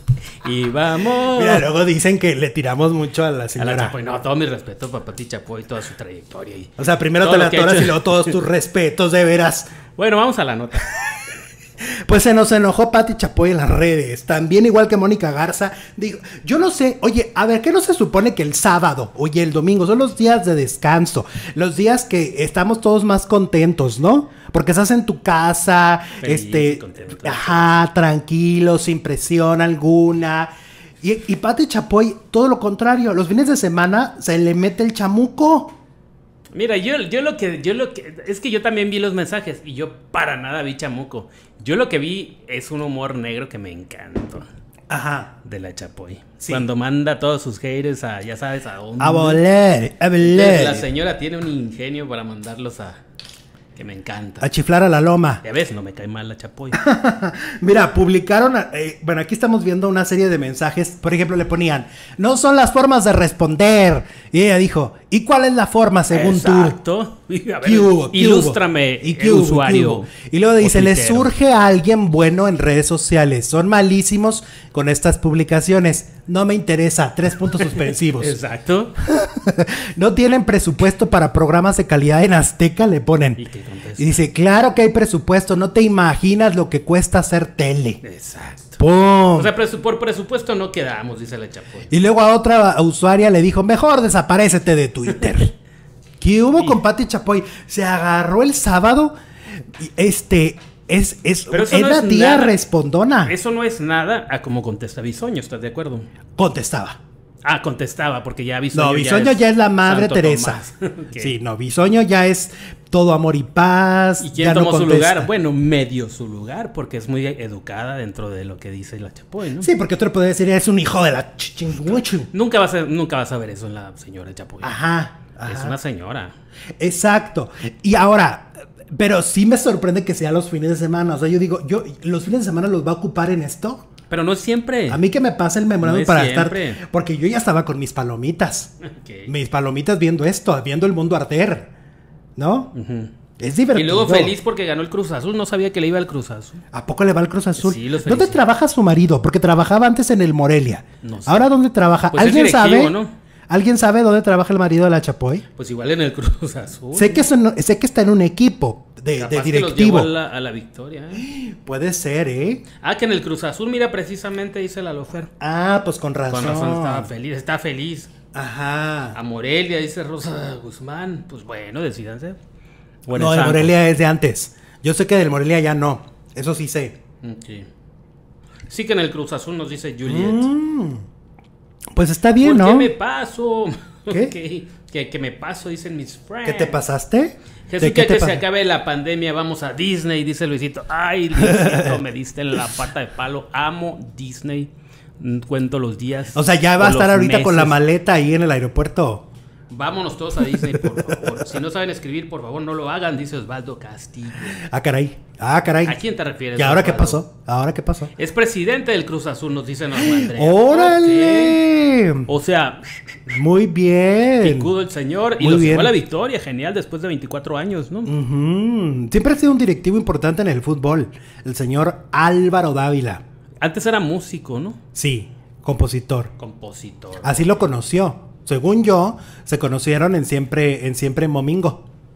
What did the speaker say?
Y vamos. Mira, luego dicen que le tiramos mucho a la a la señora. Chapoy. No, todo mi respeto para Pati Chapoy, toda su trayectoria. Y... O sea, primero te la que ha toras hecho. y luego todos tus respetos, de veras. Bueno, vamos a la nota. Pues se nos enojó Pati Chapoy en las redes. También igual que Mónica Garza. Digo, yo no sé, oye, a ver, ¿qué no se supone que el sábado, oye, el domingo son los días de descanso? Los días que estamos todos más contentos, ¿no? Porque estás en tu casa, Feliz, este, contento. ajá, tranquilo, sin presión alguna. Y, y Pati Chapoy, todo lo contrario, los fines de semana se le mete el chamuco. Mira, yo, yo lo que, yo lo que, es que yo también vi los mensajes y yo para nada vi chamuco. Yo lo que vi es un humor negro que me encantó Ajá. de la Chapoy. Sí. Cuando manda todos sus haters a, ya sabes a dónde. A voler, a voler. La señora tiene un ingenio para mandarlos a, que me encanta. A chiflar a la loma. Ya ves, no me cae mal la Chapoy. Mira, publicaron, eh, bueno, aquí estamos viendo una serie de mensajes, por ejemplo, le ponían, no son las formas de responder. Y ella dijo, ¿y cuál es la forma según tú? Exacto. Y, a ver, ¿Qué hubo? ¿Qué ilústrame? ¿Y qué hubo? ¿Qué usuario. hubo? Y luego dice, le tuitero". surge a alguien bueno en redes sociales. Son malísimos con estas publicaciones. No me interesa. Tres puntos suspensivos. Exacto. no tienen presupuesto para programas de calidad en Azteca, le ponen. ¿Y qué? Y dice, claro que hay presupuesto. No te imaginas lo que cuesta hacer tele. Exacto. ¡Pum! O sea, presu- por presupuesto no quedamos, dice la Chapoy. Y luego a otra usuaria le dijo, mejor desaparécete de Twitter. ¿Qué hubo con Pati Chapoy? Se agarró el sábado. Este, es, es, Pero eso es no la es tía nada. respondona. Eso no es nada a como contesta Bisoño, ¿estás de acuerdo? Contestaba. Ah, contestaba, porque ya Bisoño No, Bisoño ya es, la madre Santo Teresa. Sí, no, Bisoño ya es todo amor y paz. ¿Y quién ya no tomó su contesta. lugar? Bueno, medio su lugar, porque es muy educada dentro de lo que dice la Chapoy, ¿no? Sí, porque otro podría decir, es un hijo de la chichinguchu. Nunca vas a, nunca vas a ver eso en la señora Chapoy. Ajá. Es ajá. una señora. Exacto. Y ahora, pero sí me sorprende que sea los fines de semana. O sea, yo digo, yo los fines de semana los va a ocupar en esto. Pero no siempre. A mí que me pasa el memorándum No para siempre. estar. Porque yo ya estaba con mis palomitas. Mis palomitas viendo esto, viendo el mundo arder. ¿No? Es Y divertido. luego feliz porque ganó el Cruz Azul. No sabía que le iba al Cruz Azul. ¿A poco le va el Cruz Azul? Sí, los ¿Dónde trabaja su marido? Porque trabajaba antes en el Morelia. No sé. Ahora ¿dónde trabaja? Pues es ¿Alguien sabe? ¿no? ¿Alguien sabe dónde trabaja el marido de la Chapoy? Pues igual en el Cruz Azul. Sé que, sé que está en un equipo de, Capaz de que los directivo. a la, a la victoria. ¿eh? Puede ser, ¿eh? Ah, que en el Cruz Azul, mira, precisamente dice la Lofer. Ah, pues con razón. Con razón estaba feliz, está feliz. Ajá. A Morelia, dice Rosa Guzmán. Pues bueno, decídanse. Bueno, no, el. Morelia es de antes. Yo sé que del Morelia ya no. Eso sí sé. Ok. Sí que en el Cruz Azul nos dice Juliet. Mm. Pues está bien, ¿Por ¿no? qué me paso? ¿Qué? Ok, Que, que me paso, dicen mis friends. ¿Qué te pasaste? Jesús, ¿De qué que, te se acabe la pandemia, vamos a Disney, dice Luisito. Ay, Luisito, me diste la pata de palo. Amo Disney. Cuento los días. O sea, ya va a estar ahorita con la maleta ahí en el aeropuerto. Vámonos todos a Disney, por favor. si no saben escribir, por favor, no lo hagan, dice Osvaldo Castillo. Ah, caray. Ah, caray. ¿A quién te refieres? ¿Y ahora qué pasó? ¿Ahora qué pasó? Es presidente del Cruz Azul, nos dice Norma Andrea. ¡Órale! O sea, Muy bien. picudo el señor y lo llevó a la victoria, genial, después de 24 años, ¿no? Siempre ha sido un directivo importante en el fútbol. El señor Álvaro Dávila. Antes era músico, ¿no? Sí, compositor. Compositor. Así lo conoció. Según yo, se conocieron en siempre, en siempre Momingo.